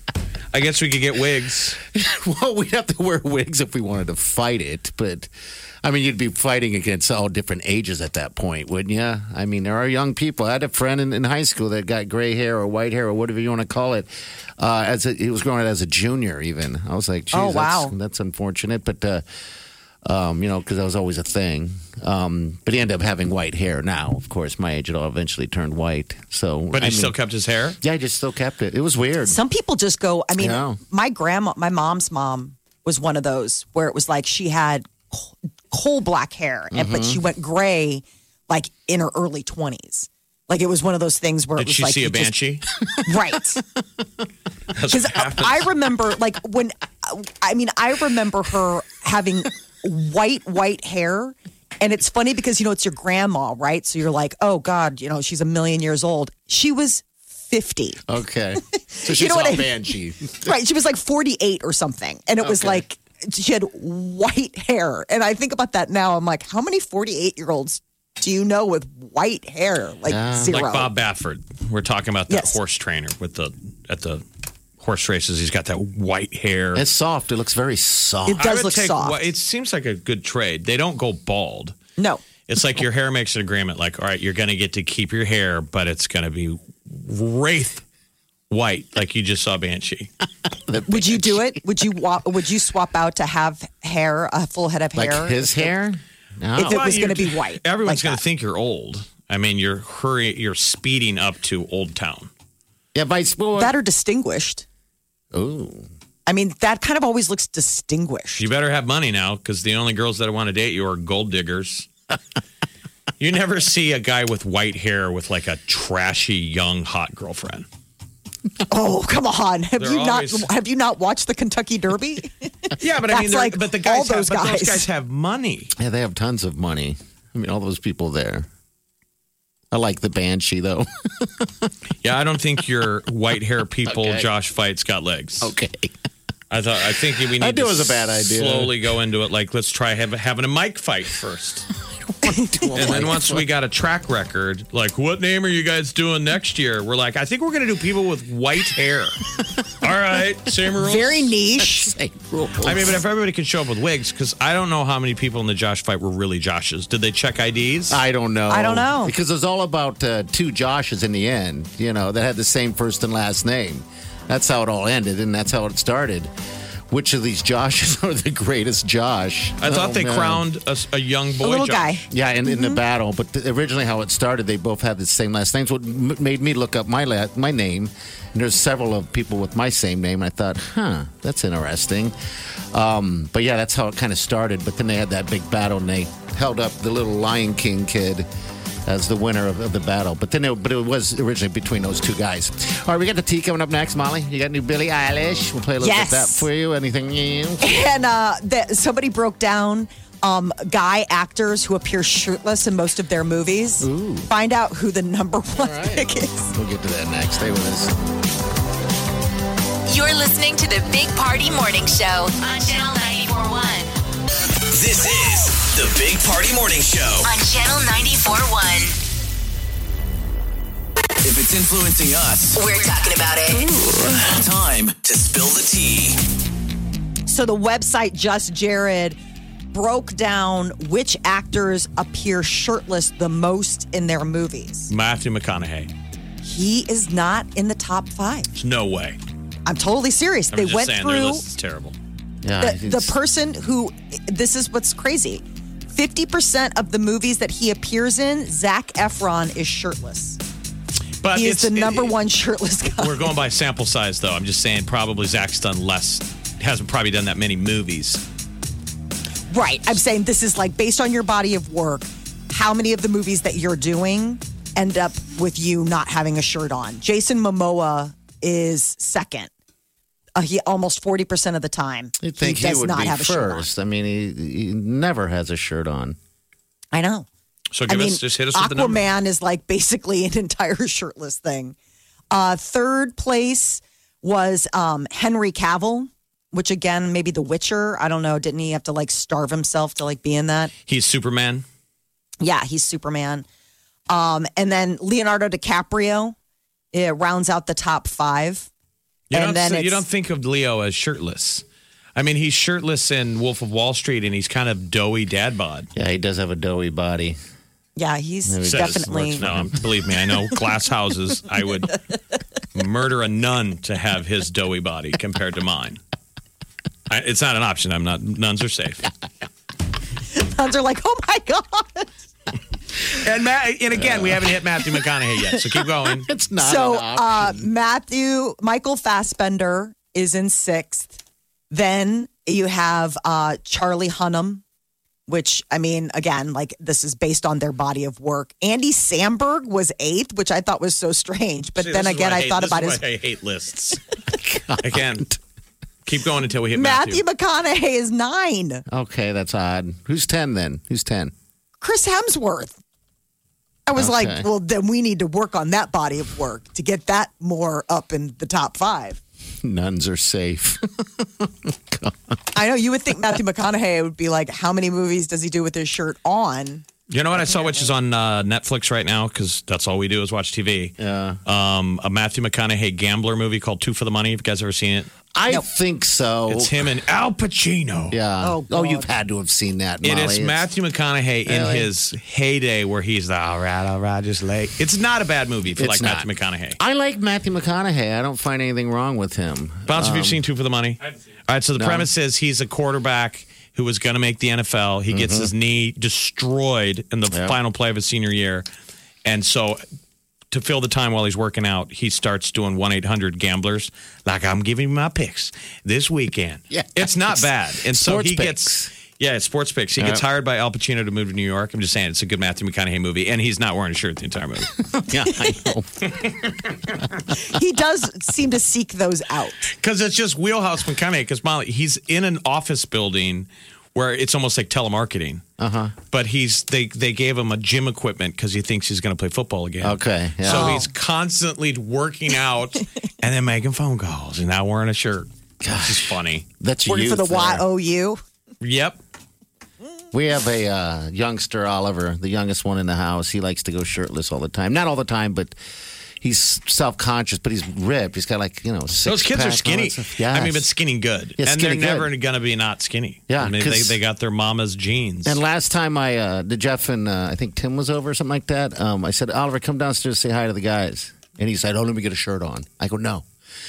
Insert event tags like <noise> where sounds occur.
I guess we could get wigs. <laughs> Well, we'd have to wear wigs if we wanted to fight it, but I mean, you'd be fighting against all different ages at that point, wouldn't you? I mean, there are young people. I had a friend in, in high school that got gray hair or white hair or whatever you want to call it. Uh, as a, he was growing up as a junior, even I was like, Geez, Oh, wow. that's, that's unfortunate." But uh, um, you know, because that was always a thing. Um, but he ended up having white hair now, of course, my age. It all eventually turned white. So, But I he still mean- kept his hair? Yeah, he just still kept it. It was weird. Some people just go, I mean, Yeah. my grandma, my mom's mom was one of those where it was like she had coal, coal black hair, and, but Mhm. she went gray like in her early 20s. Like it was one of those things where it Did was she like see you a just- <laughs> banshee? right. <laughs> Because I remember, like, when I mean, I remember her having white, white hair. And it's funny because, you know, it's your grandma, right? So you're like, oh God, you know, she's a million years old. She was 50. <laughs> Okay. So You she's know what all I- banshee. Right. She was like 48 or something. And it was Okay. like, she had white hair. And I think about that now. I'm like, how many 48 year olds do you know with white hair? Like zero. Like Bob Baffert. We're talking about that horse trainer with the at the horse races. He's got that white hair. It's soft. It looks very soft. It does I would look take soft. whi- It seems like a good trade. They don't go bald. No. It's like your hair makes an agreement. Like, all right, you're going to get to keep your hair, but it's going to be wraith white, like you just saw Banshee. Would you do it? Would you wa- would you swap out to have hair, a full head of hair? If <laughs> it Well, was you- going to be white. everyone's going to think you're old. I mean, you're hurry, you're speeding up to Old Town. Yeah, by sport. That are distinguished. Ooh. I mean, that kind of always looks distinguished. You better have money now because the only girls that want to date you are gold <laughs> diggers. you never see a guy with white hair with like a trashy young hot girlfriend. Oh, come on. Have They're you not always- have you not watched the Kentucky Derby? Yeah, but I mean, That's they're- like but the guys all those have, but guys. those guys have money. Yeah, they have tons of money. I mean, all those people there. I like the banshee though. <laughs> Yeah, I don't think your white hair people, Okay. Josh fights, got legs. Okay. I thought I think we need I to knew it was a bad idea. slowly go into it. Like, let's try have, having a mic fight first, and then once we got a track record, like, what name are you guys doing next year? We're like, I think we're gonna do people with white <laughs> hair. All right, same <laughs> rules. Very niche. I mean, but if everybody can show up with wigs, because I don't know how many people in the Josh fight were really Josh's. Did they check IDs? I don't know. I don't know. because it was all about uh, two Joshes in the end. You know that had the same first and last name. That's how it all ended, and that's how it started. Which of these Joshes <laughs> are the greatest Josh? I thought Oh, they man. crowned a, s- a young boy. Josh. Yeah, in, in the Mm-hmm. battle. But th- originally, how it started, they both had the same last names. What m- made me look up my la- my name, and there's several of people with my same name. And I thought, huh, that's interesting. Um, but yeah, that's how it kind of started. But then they had that big battle, and they held up the little Lion King kid. As the winner of, of the battle, but then it, but it was originally between those two guys. All right, we got the tea coming up next, Molly. You got new Billie Eilish. We'll play a little Yes. bit of that for you. Anything new? and uh, that somebody broke down um, guy actors who appear shirtless in most of their movies. Find out who the number <laughs> one pick is. We'll get to that next. Stay with us. You're listening to the Big Party Morning Show on Channel 941. This is the Big Party Morning Show. On Channel 941. If it's influencing us, We're talking about it. time to spill the tea. So the website Just Jared broke down which actors appear shirtless the most in their movies. Matthew McConaughey. He is not in the top five. There's no way. I'm totally serious. I'm they just went saying their through list is terrible. the, the person who this is what's crazy 50% of the movies that he appears in zach efron is shirtless But he is it's- the it- number one shirtless guy We're going by sample size, though. I'm just saying, probably Zach's done less, hasn't probably done that many movies. right i'm saying this is like based on your body of work how many of the movies that you're doing end up with you not having a shirt on jason momoa is second uh, he almost 40% of the time You'd think he he, does would not be have a shirt on first. I mean, he, he never has a shirt on. i know So I give mean, us, just hit us Aquaman with the number. is like basically an <laughs> entire shirtless thing. Uh, third place was um, Henry Cavill, which again, maybe The Witcher. I don't know. Didn't he have to like starve himself to like be in that? He's Superman. Yeah, he's Superman. Um, and then Leonardo DiCaprio it rounds out the top five. You and don't, then say- you it's- don't think of Leo as shirtless. I mean, he's shirtless in Wolf of Wall Street, and he's kind of doughy dad bod. Yeah, he does have a doughy body. <laughs> yeah, he's Says- definitely <laughs> No, I'm- believe me, I know glass houses. I would murder a nun to have his doughy body compared to mine. I, it's not an option. I'm not. Nuns are safe. sounds are like, oh my God. And Matt, and again, we haven't hit Matthew McConaughey yet, so keep going. It's so uh, Matthew Michael Fassbender is in sixth. Then you have uh, Charlie Hunnam, which I mean, again, like this is based on their body of work. Andy Samberg was eighth, which I thought was so strange. <laughs> But See, then this is again, why I, hate- thought this about is his why I hate lists. <laughs> again, keep going until we hit Matthew Matthew. McConaughey is nine. Okay, that's odd. Who's 10 then? Who's 10? Chris Hemsworth. I was Okay. like, well, then we need to work on that body of work to get that more up in the top five. <laughs> Nuns are safe. <laughs> I know you would think Matthew <laughs> McConaughey would be like, how many movies does he do with his shirt on? You know what? I saw which is on uh, Netflix right now because that's all we do is watch TV. Yeah. Um, a Matthew McConaughey gambler movie called Two for the Money. If you guys ever seen it, I think so. it's him and Al Pacino. Oh. Yeah. Oh, Oh, you've had to have seen that. It Molly. is It's- Matthew McConaughey in Really? his heyday where he's the all right, all right, just late. It's not a bad movie if you It's like not. Matthew McConaughey. I like Matthew McConaughey. I don't find anything wrong with him. <laughs> Bounce, if you've seen Two for the Money. All right, so the Um, No. premise is he's a quarterback who was going to make the NFL. He gets his knee destroyed in the Mm-hmm. Yeah. final play of his senior year. And so to fill the time while he's working out, he starts doing 1 800 gamblers, like I'm giving you my picks this weekend. <laughs> Yeah. It's not bad. And so Sports he gets. Yeah, it's sports picks. He gets Yeah. hired by Al Pacino to move to New York. I'm just saying, it's a good Matthew McConaughey movie, and he's not wearing a shirt the entire movie. Yeah, I know. He does seem to seek those <laughs> out. Because it's just wheelhouse McConaughey. Because Molly, he's in an office building where it's almost like telemarketing. Uh Uh-huh. huh. But he's they they gave him a gym equipment because he thinks he's going to play football again. Okay, yeah. So he's constantly <laughs> working out and then making phone calls and now wearing a shirt. This is funny. That's Working you for the there. YOU. Yep. We have a uh, youngster, Oliver, the youngest one in the house. He likes to go shirtless all the time. Not all the time, but he's self conscious, but he's ripped. He's got like, you know, six Those kids are skinny. Yeah. I mean, but skinny good. Yeah, and skinny they're never good. going to be not skinny. Yeah, I mean, they, 'cause- they got their mama's jeans. And last time I, uh, the Jeff and uh, I think Tim was over or something like that. Um, I said, Oliver, come downstairs, say hi to the guys. And he said, Oh, let me get a shirt on. I go, No,